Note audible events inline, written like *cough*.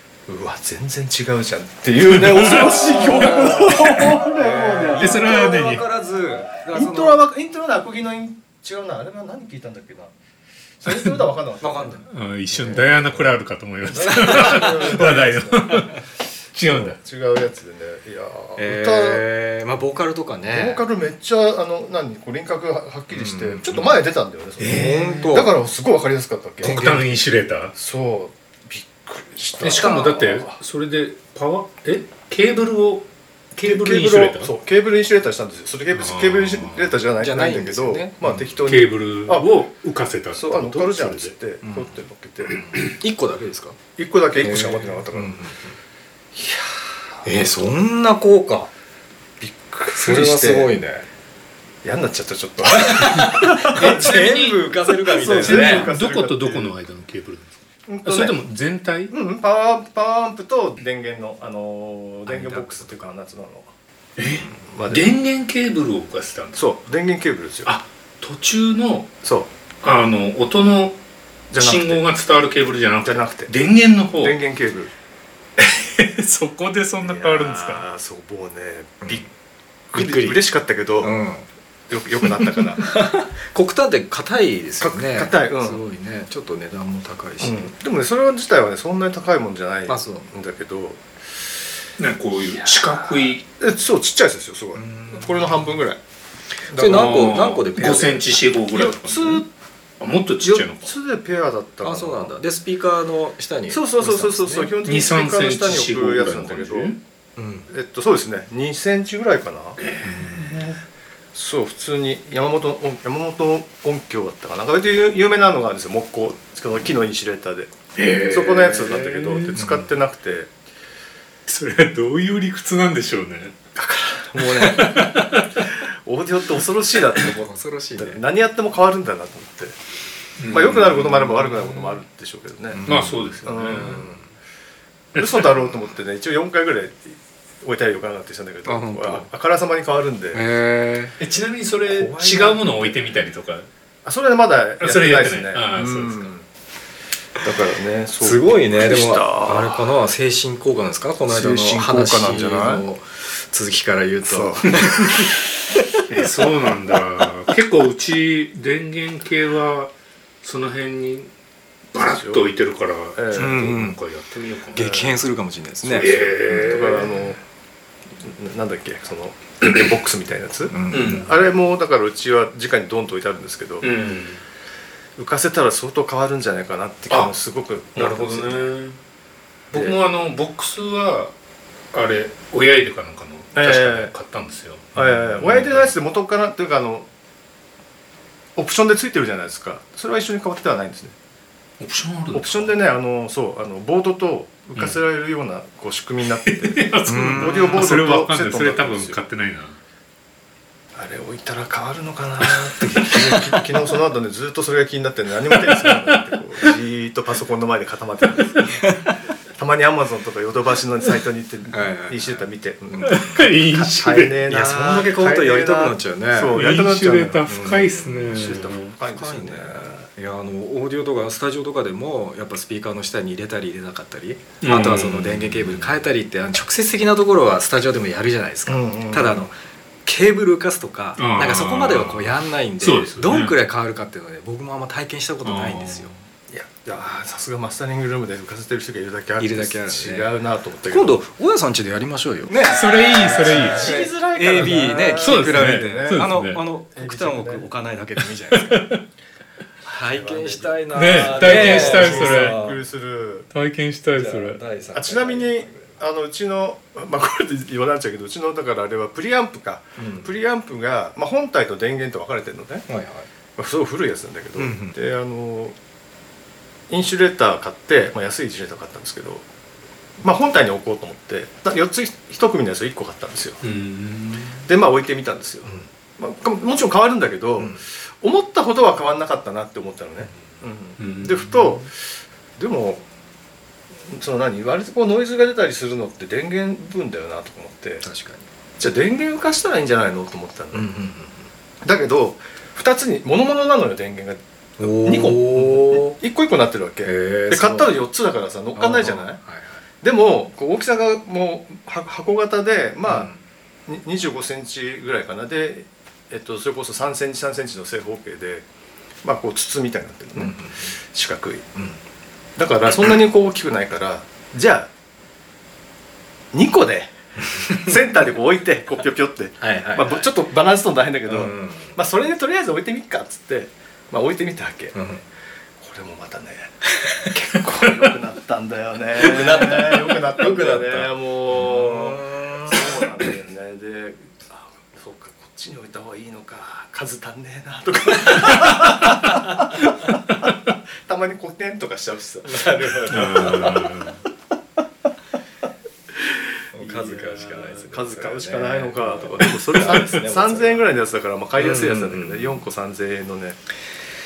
うわ全然違うじゃんって *laughs* いうね恐ろしい驚愕のえそれは何分からずだからイそのントロはイントロのアコギのイン違うなあれは何聞いたんだっけなそれイントロだわかんなかった *laughs* わかん *laughs* ないうん一瞬ダイアナ・クラールかと思いました話題の違うんだ違うやつでねいやー、えーまあボーカルとか歌ボねーカルめっちゃあの何こう輪郭がははっきりして、うんちょっと前出たんだよね、それえーほんとだからすごいわかりやすかったっけ黒炭インシュレーターそうびっくりしたえしかもだってそれでパワーえケーブルをケーブルケインーシュブレルータをーそうケーブルインシュレーターしたんですよそれケーブあールケーブルインシュレーターじゃないじゃなないいんんだけですど、よねまあ適当にケーブルを浮かせたってそこうあと乗っかるじゃんっそつっれでてんポって乗っけて、一個だけですか一個だけ一個しか余ってなかったから、うんうんうんいやーえーそんな効果びっくそりれはしてすごいね嫌になっちゃったちょっと全部浮かせるかみたいそう全部浮なかねせどるかこってというどこの間のケーブルなんですかうんとあねそれとも全体うんうんパワーパワーアンプと電源のあのー電源ボックスっていうか夏のあのまで電源ケーブルを浮かせたんですそう電源ケーブルですよあ途中のそうあの音のじゃなくて信号が伝わるケーブルじゃなじくゃてなくて電源の方電源ケーブル *laughs* そこでそんな変わるんですかああそうもうねびっびっくくりり嬉しかったけど、ようんくよくなっ *laughs* たから黒炭って硬いですよねか硬いうんすごいねちょっと値段も高いし、うんでもねそれ自体はねそんなに高いもんじゃないんだあそうけどねこういう四角いえそうちっちゃいやつですよすごいうんこれの半分ぐらいそれ何個あの何個でペア5センチ四方ぐらいとか4あもっとつちっちゃいの4かつでペアだったかあそうなんだでスピーカーの下にそうそうそうそうそうそう、基う本的2にスピー3カーセのン下チに四置方ぐらくやいつのなんだ感けじどえっとそうですね2センチぐらいかな、そう普通に山本音山本音響だったかななんか別に有名なのがあるんですよ木工その木のインシュレーターで、へーそこのやつなんだけどで使ってなくて、それはどういう理屈なんでしょうねもうねオーディオって恐ろしいなって思っ *laughs* 恐ろしいねて何やっても変わるんだなと思って、まあ良くなることもあれば悪くなることもあるでしょうけどね、うんまあそうですよねうん、嘘だろうと思ってね一応4回ぐらい置いたり予感があってしたんだけどあ本当ああからさまに変わるんで、へえちなみにそれ違怖いなうものを置いてみたりとかあそれまだやってそれなやっいでてすねないああそうですかんだからねえすごいねででももあれかな精神効果なんですかこの間の精神効果話なんじゃないの続きから言うそとうえそうなんだ結構うち電源系はその辺にバラッと置いてるからええちょっとなんかやってみようかな *laughs* 激変するかもしれないですえねだえからあのななんだっけその電源ボックスみたいなやうつ、んうんあれもだからうちは直にドンと置いてあるんですけど、うん浮かせたら相当変わるんじゃないかなって気もすごくなるほどね僕もあのボックスはあれ親入れかなんかのええ確かに買ったんですよええ親指のやつで元からというかあのオプションでついてるじゃないですかそれは一緒に変わってはないんですねオプションあるオプションでねあのそうあのボードと浮かせられるようなこう仕組みになってて、あそうなんだオーディオボードとあそれはわかんないセッそトれになって多るんで分すよ買って *laughs* ないなあれ置いたら変わるのかなって昨 *laughs* 日昨日その後ねずっとそれが気になって何も手につかなくなってこうじーっとパソコンの前で固まってたんですけどたまにアマゾンとかヨドバシのサイトに行ってはいはいはい E シューター見て、うん、いい買えねえないやそんだけ買うとやりたくなっちゃうねそうイやりたくなンっちシゃュうレーター深いっすね、インシュレーターも深いんですよねいやあのオーディオとかスタジオとかでもやっぱスピーカーの下に入れたり入れなかったりうんあとはその電源ケーブル変えたりってあの直接的なところはスタジオでもやるじゃないですか、うんうんただあのケーブル浮かすとかあーなんかそこまではこうやんないんでそうですよねどんくらい変わるかっていうので僕もあんま体験したことないんですよいやいやさすがマスタリングルームで浮かせてる人がいるだけあるいるだけあるね違うなと思ったけど今度大家さん家でやりましょうよねそれいいそれいい知りづらいからな AB ねそ聞うきで比すねべそうてねですねあのあの奥多摩を置かないだけでもいいじゃないです *laughs* か体験したいなね体験したいそれびっくりする体験したいそれあちなみにあのうちの *laughs* まあこれって言われちゃうけどうちのだからあれはプリアンプか、うんプリアンプが、まあ、本体と電源と分かれてるのね、はいはいまあ、すごい古いやつなんだけど、うんうんであのインシュレーター買って、まあ、安いインシュレーター買ったんですけど、まあ、本体に置こうと思って4つ1組のやつを1個買ったんですようんでまあ置いてみたんですよ、まあか、もちろん変わるんだけど、ん思ったほどは変わんなかったなって思ったのね、うんでふとでもその何割とこうノイズが出たりするのって電源分だよなとか思って確かにじゃあ電源浮かしたらいいんじゃないのと思ったの、うだけど2つに物々なのよ電源がんうんうん、 2個おー1個1個になってるわけ、へーで買ったそのう4つだからさ乗っかんないじゃあーなはいいでもこう大きさがもうは箱型でまあ、うんに25センチぐらいかなで、えっと、それこそ3センチ3センチの正方形で、まあ、こう筒みたいになってるのね、うんうん四角い、んだからそんなにこう大きくないからじゃあ2 *laughs* 個でセンターでこう置いてこうピョピョって、はいはいはいまあ、ぼちょっとバランスと大変だけど、うんまあ、それでとりあえず置いてみっかっつって、まあ、置いてみたわけ、こうんれもまたね *laughs* 結構良くなったんだよね良くなった良くなった良くなったねもうそうなんだよねちに置いた方がいいのか数足んねえなとか *laughs* たまにコテンとかしちゃうしさ数買うしかないですね数買うしかないのかとか、ねでもそれそうです *laughs* ね3000円ぐらいのやつだから、まあ、買いやすいやつなんだけどね、うんうん4個3000円のね